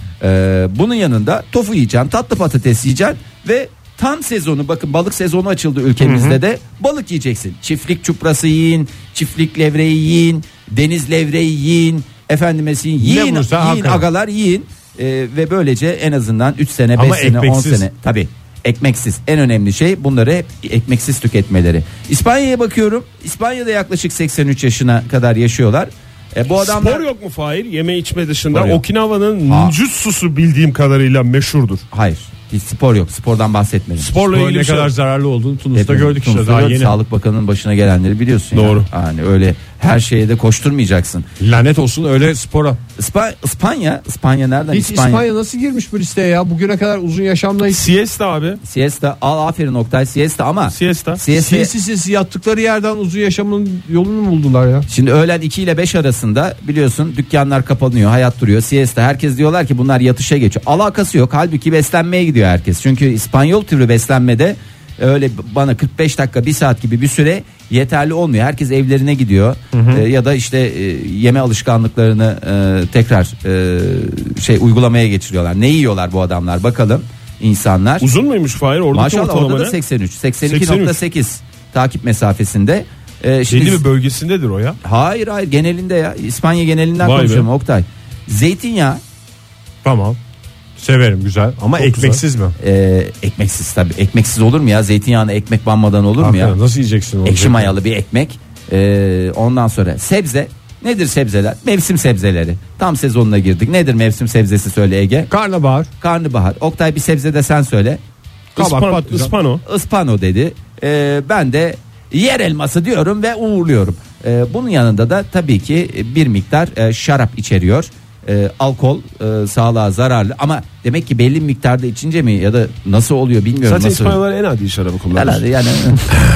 Ee, bunun yanında tofu yiyeceksin, tatlı patates yiyeceksin ve tam sezonu bakın balık sezonu açıldı ülkemizde de balık yiyeceksin. Çiftlik çuprası yiyin, çiftlik levreyi yiyin, deniz levreyi yiyin, efendime yiyin, yiyin, vursa yiyin hakikaten. agalar yiyin Ee, ve böylece en azından 3 sene, 5 Ama sene, 10 ekmeksiz. sene tabi ekmeksiz en önemli şey bunları hep ekmeksiz tüketmeleri. İspanya'ya bakıyorum. İspanya'da yaklaşık 83 yaşına kadar yaşıyorlar. E, bu adamlar Spor yok mu Fahir? Yeme içme dışında. Spor yok. Okinawa'nın Aa. ninjutsusu bildiğim kadarıyla meşhurdur. hayır. Hiç spor yok. Spordan bahsetmedim. Sporla Böyle ilgili ne bir şey kadar yok. zararlı olduğunu Tunus'ta Hepimiz gördük işte Tunus'ta daha gördük. yeni. Sağlık Bakanı'nın başına gelenleri biliyorsun. Doğru. Ya. Yani öyle her şeye de koşturmayacaksın. Lanet olsun öyle spora. İspa- İspanya, İspanya nereden? Hiç Hani İspanya. nasıl girmiş bu listeye ya? Bugüne kadar uzun yaşamla hiç Siesta abi. Siesta, al aferin Oktay siesta ama Siesta. siesta, sesi sesi yattıkları yerden uzun yaşamın yolunu buldular ya. Şimdi öğlen 2 ile 5 arasında biliyorsun dükkanlar kapanıyor, hayat duruyor, siesta. Herkes diyorlar ki bunlar yatışa geçiyor. Alakası yok. Halbuki beslenmeye gidiyor herkes. Çünkü İspanyol türü beslenmede öyle bana 45 dakika 1 saat gibi bir süre yeterli olmuyor. Herkes evlerine gidiyor E, ya da işte e, yeme alışkanlıklarını e, tekrar e, şey uygulamaya geçiriyorlar. Ne yiyorlar bu adamlar bakalım insanlar. Uzun muymuş Fahir? Oradaki Maşallah ortalama orada da ne? 83, 82.8 takip mesafesinde. E, şimdi Belli bir bölgesindedir o ya. Hayır hayır genelinde ya İspanya genelinden Vay be. konuşuyorum Oktay. Zeytinyağı Tamam. Severim güzel ama Çok ekmeksiz mi? e, ekmeksiz tabii ekmeksiz olur mu ya zeytinyağına ekmek banmadan olur mu ya? Hakikaten Nasıl yiyeceksin onu? Ekşi mayalı bir ekmek E, ondan sonra sebze Nedir sebzeler? Mevsim sebzeleri. Tam sezonuna girdik. Nedir mevsim sebzesi söyle Ege? Karnabahar, Karnabahar. Oktay bir sebze de sen söyle. kabak, Ispan, patlıcan. ıspano. Ispano dedi. Ee, ben de yer elması diyorum ve uğurluyorum. Ee, bunun yanında da tabii ki bir miktar e, şarap içeriyor. Ee, alkol e, sağlığa zararlı ama demek ki belli miktarda içince mi ya da nasıl oluyor bilmiyorum Zaten nasıl. İspanyollar en adi şarabı kullanır. Herhalde yani.